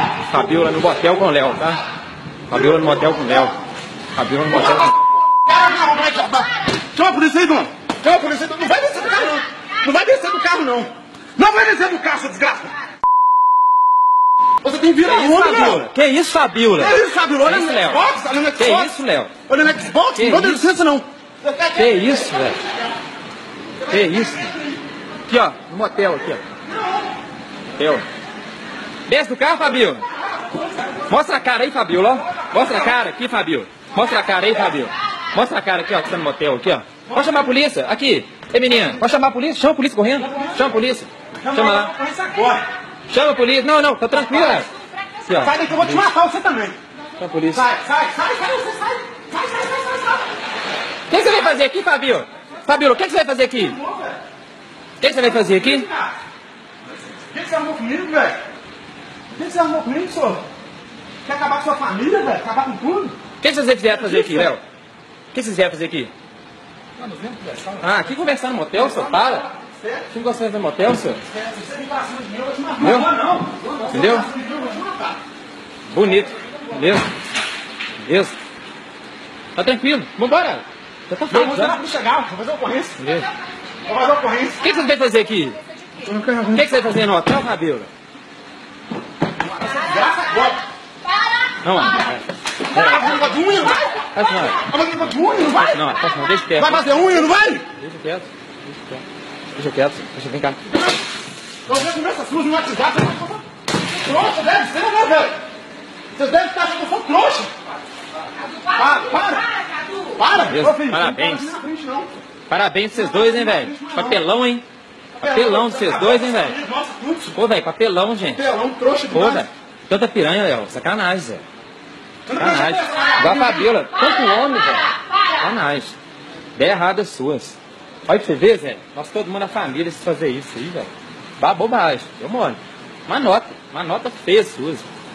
Fabiola no motel com o Léo, tá? Fabiola no motel com o Léo. Fabiola no motel com o Chama a polícia aí, Dom. Chama a polícia aí. Não vai descer do carro, não. Não vai descer do carro, não. Não vai descer do carro, seu desgraça. Você tem vira Que onda? Léo. Que isso, Fabiola? Que isso, Fabiola? Olha no Léo? Xbox, olha no Que Xbox. isso, Léo? Olha no Xbox, não isso? licença, não. Que isso, velho? Que isso? Aqui, ó. No motel aqui, ó. Motel. Desce do carro, Fabiola. Mostra a cara aí, Fabiola. ó. Mostra a cara aqui, Fabiola. Mostra a cara aí, Fabiola. Mostra a cara aqui, ó, que tá no motel aqui, ó. Pode chamar a polícia. Aqui. Ei, menina. Pode chamar a polícia. Chama a polícia correndo. Chama a polícia. Chama lá. Chama a polícia. Não, não. Tá. Aqui, ó. Sai daqui, eu vou te matar, você também. Chama a polícia. Sai, sai, sai, sai, sai. Sai, sai, sai, sai, sai. O que, você vai fazer aqui, Fabiola? Fabiola, o que, você vai fazer aqui? O que você vai fazer aqui? O que você arrumou comigo, velho? O que você arrumou comigo, senhor? Quer acabar com sua família, velho? Acabar com tudo? O que, vocês vieram fazer aqui, Léo? O que vocês vieram fazer aqui? Ah, aqui conversar no motel, senhor? Para. Quem gosta de fazer no motel, senhor? Se você me passar de mim, eu vou te matar. Não, não. não. Entendeu? Você de. Bonito. Beleza? Beleza? Tá tranquilo. Vambora. Já tá feito, vou polícia chegar, vou fazer ocorrência. Vou fazer ocorrência. O que, que vocês vêm fazer aqui? O que, que você fazer no hotel, Fabiola? Não, é. Vai fazer unha, não vai? Vai fazer não vai? Não, não. Deixa quieto. Vai fazer unha, não vai? Deixa quieto. Deixa quieto. Deixa vem cá. Vejo conversa suas no WhatsApp, você. Trouxa, deve ser, né, velho? Vocês devem estar achando que eu sou trouxa. Para, para. Para. Deus, Ô, filho, parabéns. Tá. Parabéns vocês dois, hein, velho? Papelão, hein? Papelão de vocês dois, hein, velho? Pô, velho, papelão, gente. Pelão, trouxa Pô, demais. velho. Tanta piranha, Léo. Sacanagem, Zé. Sacanagem. Igual a Fabiola. Tanto homem, velho. Sacanagem. Ideia errada suas. Olha pra você ver, Zé. Nós todo mundo na família se fazer isso aí, velho. Bah, bobagem. Eu moro. Uma nota. Uma nota feia suas.